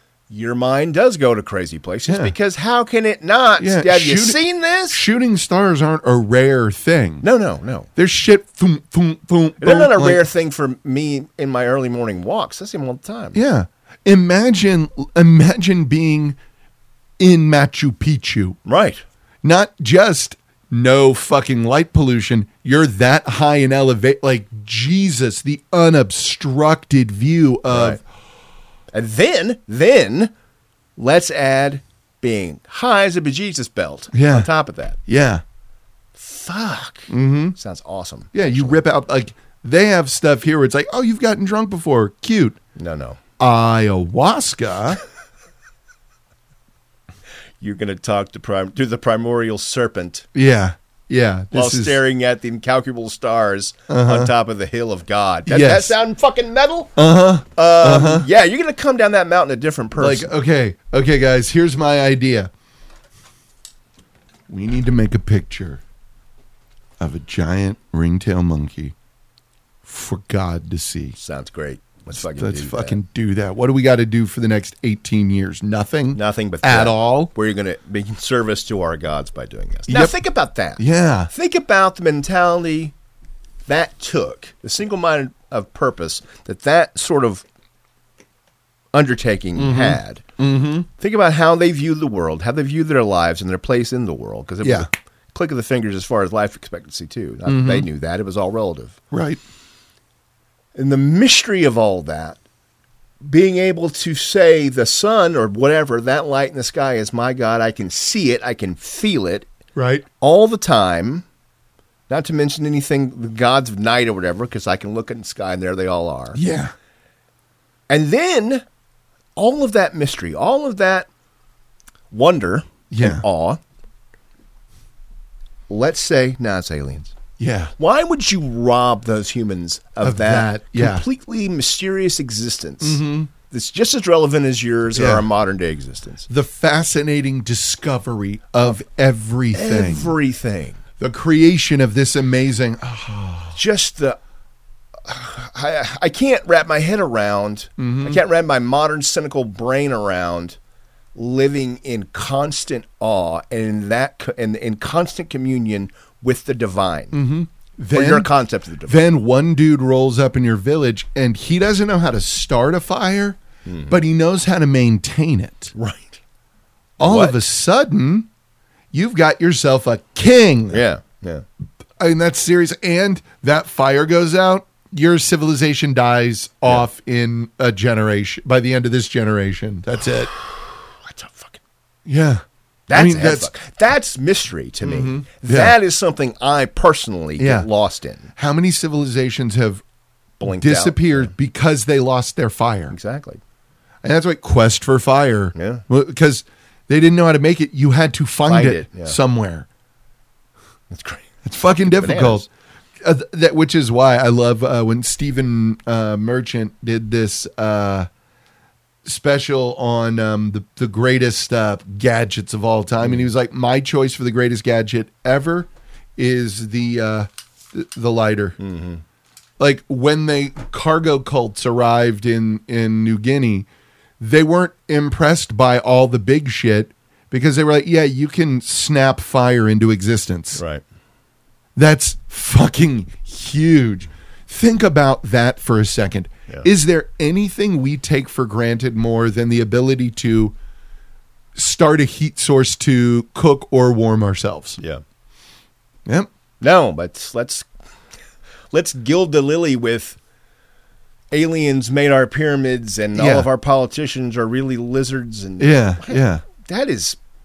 your mind does go to crazy places Yeah. because how can it not? Yeah, Have you shoot- seen this? Shooting stars aren't a rare thing. no, no, no. There's shit. Boom. Boom. Boom. They're not a boom, like- rare thing for me in my early morning walks. I see them all the time. Yeah. Imagine. Imagine being in Machu Picchu. Right. not just no fucking light pollution. You're that high in elevate, like Jesus, the unobstructed view of Right. And then, then let's add being high as a bejesus belt Yeah. on top of that. yeah, Fuck. Mm-hmm. Sounds awesome. yeah. You rip out like they have stuff here. Where it's like, oh, you've gotten drunk before, cute No, no. ayahuasca. You're going to talk to, prim- to the primordial serpent yeah, yeah. This while is- Uh-huh. staring at the incalculable stars on top of the hill of God. Does Yes. Uh-huh. that sound fucking metal? Uh-huh. Yeah, you're going to come down that mountain a different like, uh, person. okay, okay, guys. Here's my idea. We need to make a picture of a giant ringtail monkey for God to see. Sounds great. Let's fucking Let's do that. fucking do that. What do we got to do for the next 18 years? Nothing. Nothing but at that. all. We're going to be service to our gods by doing this. Now Yep. think about that. Yeah. Think about the mentality that took, the single minded of purpose that that sort of undertaking had. Mm-hmm. Think about how they view the world, how they view their lives and their place in the world. Because it Yeah. was a click of the fingers as far as life expectancy, too. Not that They knew that. It was all relative. Right. And the mystery of all that, being able to say the sun or whatever, that light in the sky is my God. I can see it, I can feel it Right. all the time. Not to mention anything, the gods of night or whatever, because I can look at the sky and there they all are. Yeah. And then all of that mystery, all of that wonder, Yeah. and awe. Let's say now it's aliens. Yeah. Why would you rob those humans of, Of that, that, yeah. Mm-hmm. completely mysterious existence that's just as relevant as yours or Yeah. our modern day existence? The fascinating discovery of everything. Everything. the creation of this amazing. Ah, just the I, I can't wrap my head around Mm-hmm. i can't wrap my modern cynical brain around living in constant awe and in that co- and in constant communion with the divine Mm-hmm. Then- or your concept of the divine. Then one dude rolls up in your village and he doesn't know how to start a fire, but he knows how to maintain it. Mm-hmm. right. All What? of a sudden, you've got yourself a king. Yeah. Yeah. I mean, that's serious. And that fire goes out, your civilization dies off in a generation. By the end of this generation, that's it. That's a fucking. Yeah. That's I mean, that's, that's Mm-hmm. that's mystery to me. Yeah. That is something I personally Yeah. get lost in. how many civilizations have Blinked out. disappeared because they lost their fire. Exactly. And that's like Quest for Fire. Yeah. Because they didn't know how to make it. You had to find, Find it, it, yeah. somewhere. That's great. It's fucking difficult. Uh, th- that which is why I love uh, when Stephen uh, Merchant did this uh, special on um, the the greatest uh, gadgets of all time, and he was like, "My choice for the greatest gadget ever is the uh, th- the lighter." Like when they cargo cults arrived in in New Guinea, they weren't impressed by all the big shit because they were like, "Yeah, you can snap fire into existence." Right. That's fucking huge. Think about that for a second. Yeah. Is there anything we take for granted more than the ability to start a heat source to cook or warm ourselves? Yeah. Yep. No, but let's let's gild the lily with aliens made our pyramids and Yeah. all of our politicians are really lizards and Yeah. Yeah. that is